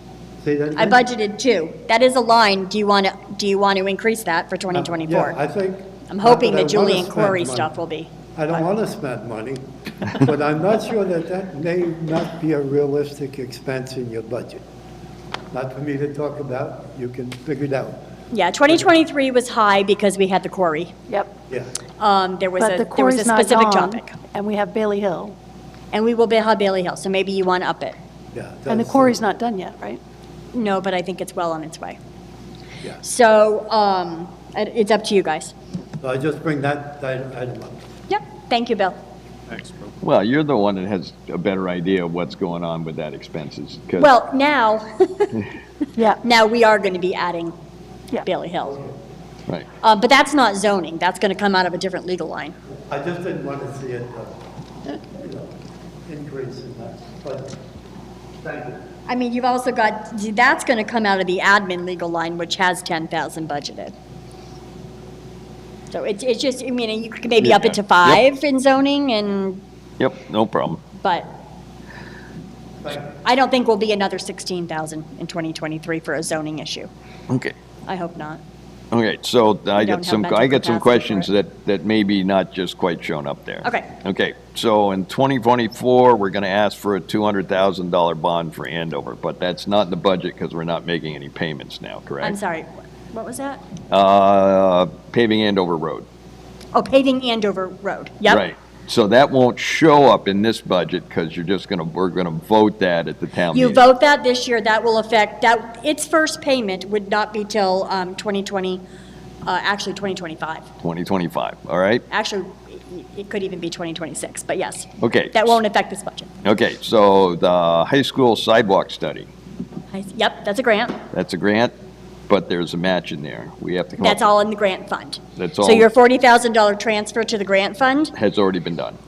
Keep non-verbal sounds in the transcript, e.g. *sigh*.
Say that again? I budgeted two. That is a line. Do you want to, do you want to increase that for Uh, 2024? Yeah, I think. I'm hoping not I the Julie wanna and Corey spend money. stuff will be. I don't want to spend money, but I'm not sure that that may not be a realistic expense in your budget. Not for me to talk about, you can figure it out, Yeah, 2023 was high because we had the quarry. Yep. yeah. Um, There was But a, the there was a quarry's not specific gone, topic. and we have Bailey Hill. And we will bid on Bailey Hill, so maybe you want to up it. yeah, And the that's- quarry's not done yet, right? No, but I think it's well on its way. Yeah. So um, it- it's up to you guys. So I just bring that item item up. Yep, thank you, Bill. Well, you're the one that has a better idea of what's going on with that expenses. 'cause- Well, now, *laughs* Yeah. now we are going to be adding Yeah. Bailey Hill. Right. Uh, But that's not zoning, that's going to come out of a different legal line. I just didn't want to see it, uh, you know, increase in that, but, thank you. I mean, you've also got, that's going to come out of the admin legal line, which has 10,000 budgeted. So it's, it's just, I mean, you could maybe up it to Yeah. Yep. five in zoning and, Yep, no problem. but I don't think we'll be another 16,000 in 2023 for a zoning issue. Okay. I hope not. Okay, so I don't have got some, mental I got capacity some for questions it. that, that maybe not just quite shown up there. Okay. Okay, so in 2024, we're going to ask for a $200,000 bond for Andover, but that's not in the budget because we're not making any payments now, correct? I'm sorry, what was that? Uh, paving Andover Road. Oh, paving Andover Road, yep. Right. So that won't show up in this budget because you're just going to, we're going to vote that at the town meeting. You vote that this year, that will affect, that, its first payment would not be till um, 2020, uh, actually 2025. 2025, all right? Actually, it- it could even be 2026, but yes. Okay. That won't affect this budget. Okay, so the high school sidewalk study, I- Yep, that's a grant. that's a grant, but there's a match in there. We have to come up. That's all in the grant fund. That's So all- your $40,000 transfer to the grant fund, Has already been done.